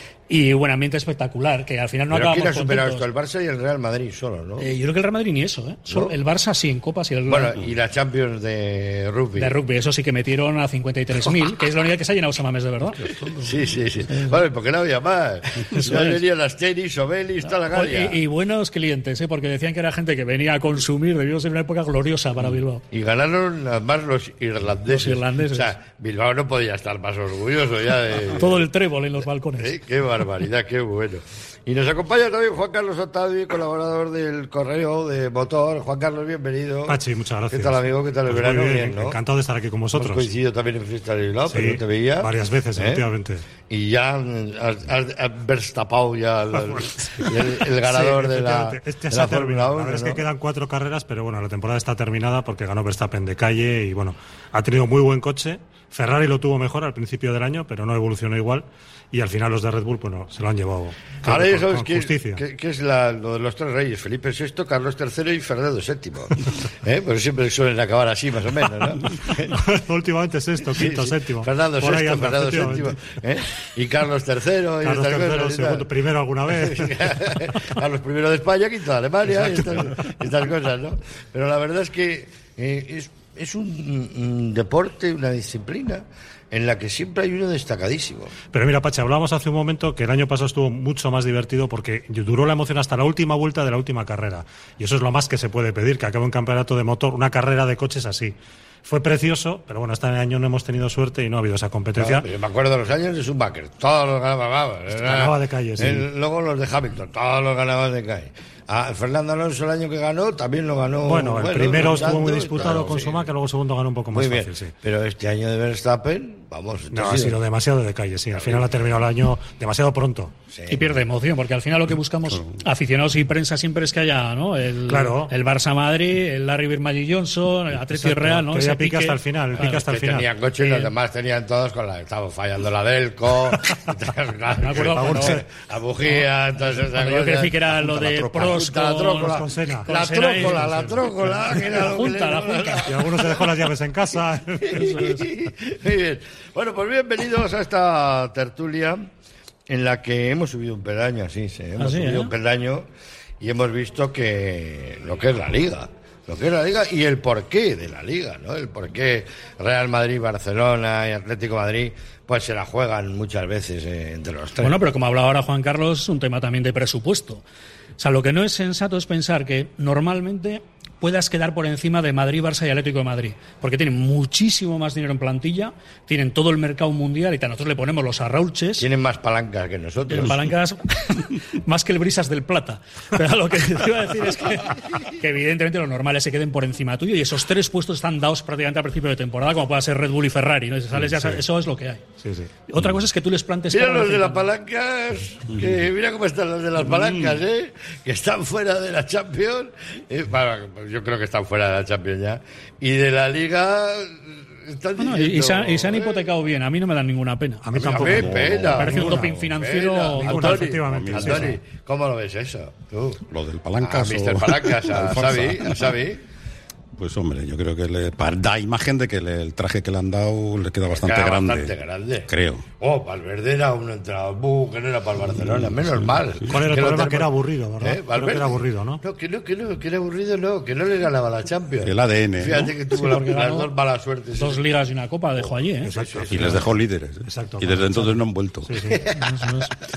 Y buen ambiente espectacular, que al final no Eh, pero acabamos ¿quién ha superado esto? El Barça y el Real Madrid solo, ¿no? yo creo que el Real Madrid ni eso, ¿eh? Solo ¿No? El Barça sí en Copa, sí el bueno, y la Champions de rugby. de rugby. Eso sí que metieron a 53.000, que es la única que se ha llenado Samames de verdad. Sí, sí, sí. Vale, porque no había más. Eso Ya es. venían las tenis, Obelis, tal la Y, Galia. y buenos clientes, ¿eh? porque decían que era gente que venía a consumir, debió ser una época gloriosa para Bilbao. Y ganaron además los irlandeses. Los irlandeses. O sea, Bilbao no podía estar más orgulloso ya de... Todo el trébol en los balcones. ¿Eh? Qué barbaridad, qué bueno. Y nos acompaña también Juan Carlos Otavi, colaborador del Correo de Motor. Juan Carlos, bienvenido. Pachi, Ah, muchas gracias. ¿Qué tal, amigo? ¿Qué tal el Pues verano? muy Bien, bien, ¿no? Encantado de estar aquí con Hemos vosotros. coincidido también en Fiesta de Bilbao, Sí, pero no te veía. varias veces, ¿Eh? efectivamente. Y ya mm, has, has- has verstapado ya el, el- el ganador Sí, de la, efectivamente. Este de se la ha terminado. Fórmula 1. La verdad es ¿no? que quedan cuatro carreras, pero bueno, la temporada está terminada porque ganó Verstappen de calle y bueno, ha tenido muy buen coche. Ferrari lo tuvo mejor al principio del año, pero no evolucionó igual. Y al final los de Red Bull, bueno, se lo han llevado creo Ahora que ya con, sabes con que, justicia. que- que es la- lo de los tres reyes, Felipe VI, Carlos III y Fernando VII. ¿Eh? Pero siempre suelen acabar así, más o menos, ¿no? Últimamente sexto, Sí, quinto, sí. séptimo. Fernando Por ahí VI, anda, Fernando VII. efectivamente. ¿eh? Y Carlos III. y Carlos estas tercero, cosas y tal. segundo, primero alguna vez. a los primeros de España, quinto de Alemania, y estas, estas cosas, ¿no? Pero la verdad es que eh, es, es un, un deporte, una disciplina en la que siempre hay uno destacadísimo. Pero mira, Pache, hablábamos hace un momento que el año pasado estuvo mucho más divertido porque duró la emoción hasta la última vuelta de la última carrera. Y eso es lo más que se puede pedir, que acabe un campeonato de motor, una carrera de coches así. Fue precioso, pero bueno, este año no hemos tenido suerte y no ha habido esa competencia. Yo me acuerdo de los años de Schumacher, todos los ganaban. Ganaba de calle, sí. Eh, Luego los de Hamilton, todos los ganaban de calle. A Fernando Alonso el año que ganó también lo ganó. Bueno, el primero estuvo tanto, muy y disputado claro, con sí. Suma, que luego el segundo ganó un poco más Muy bien, fácil, sí. pero este año de Verstappen, vamos, este esto No, ha sido demasiado de calle, sí. Al final ha terminado el año demasiado pronto. sí. Y pierde emoción, porque al final lo que buscamos aficionados y prensa siempre es que haya ¿no? el, Claro. el Barça Madrid, el Larry Bird Magic Johnson, el Atleti Exacto, Real, ¿no? que Ese ya pique pique. hasta el final, el pique Claro. hasta el que final. tenían coche y los demás tenían todos con la estaba fallando la Delco Me acuerdo cuando- la bujía entonces Cuando yo crecí que era lo Junta la de tropa, Pros la trócola, con Sena. la Con Sena y- trócola, la trócola, que era lo que Junta, le- la junta. Y algunos se dejó las llaves en casa. Muy bien. Bueno, pues bienvenidos a esta tertulia en la que hemos subido un peldaño, sí, sí, hemos Ah, sí, subido ¿eh? un peldaño y hemos visto que lo que es la liga. lo que es la liga y el porqué de la liga, ¿no? El porqué Real Madrid, Barcelona y Atlético Madrid, pues se la juegan muchas veces eh, entre los tres. Bueno, pero como hablaba ahora Juan Carlos, un tema también de presupuesto. O sea, lo que no es sensato es pensar que normalmente puedas quedar por encima de Madrid, Barça y Atlético de Madrid, porque tienen muchísimo más dinero en plantilla, tienen todo el mercado mundial y tal. nosotros le ponemos los arrauches. Tienen más palancas que nosotros. Tienen palancas más que el Brisas del Plata. Pero lo que te iba a decir es que, que evidentemente los normales se queden por encima tuyo y esos tres puestos están dados prácticamente al principio de temporada, como pueda ser Red Bull y Ferrari. ¿no? Y sales, ya sabes, Eso es lo que hay. Sí, sí. Otra cosa es que tú les plantes. Mira los de las palancas, que mira cómo están los de Mm. las palancas, ¿eh? Que están fuera de la Champions. eh, para- yo creo que están fuera de la Champions ya. Y de la Liga. Están eh, No, no, y, y se han, y se han hipotecado bien, a mí no me dan ninguna pena. A mí tampoco. Me pena, parece un ninguna, doping financiero pena, brutal, Antoni, efectivamente, Antoni, sí, sí. ¿cómo lo ves eso? Tú. Lo del A Palancas. o- Mr. Ah, Palancas, ah, a Alfonso. Xavi, a Xavi. Pues hombre, yo creo que le pa- da imagen de que le- el traje que le han dado le queda bastante Era grande. bastante grande. Creo. Oh, Valverde era un entrado buh, que no era para el Barcelona, menos mal. ¿Cuál era el lo problema? tenemos- Que era aburrido, ¿verdad? Creo que ¿Eh? Valverde. era aburrido, ¿no? No, que no, que no, que era aburrido, no, que no le ganaba la Champions. El ADN, ¿no? Fíjate que Sí, tuvo la- porque las ganó dos malas suertes. Dos ligas y una copa dejó allí, ¿eh? Y les dejó líderes. ¿eh? Exacto, y desde claro. entonces no han vuelto. Eso es.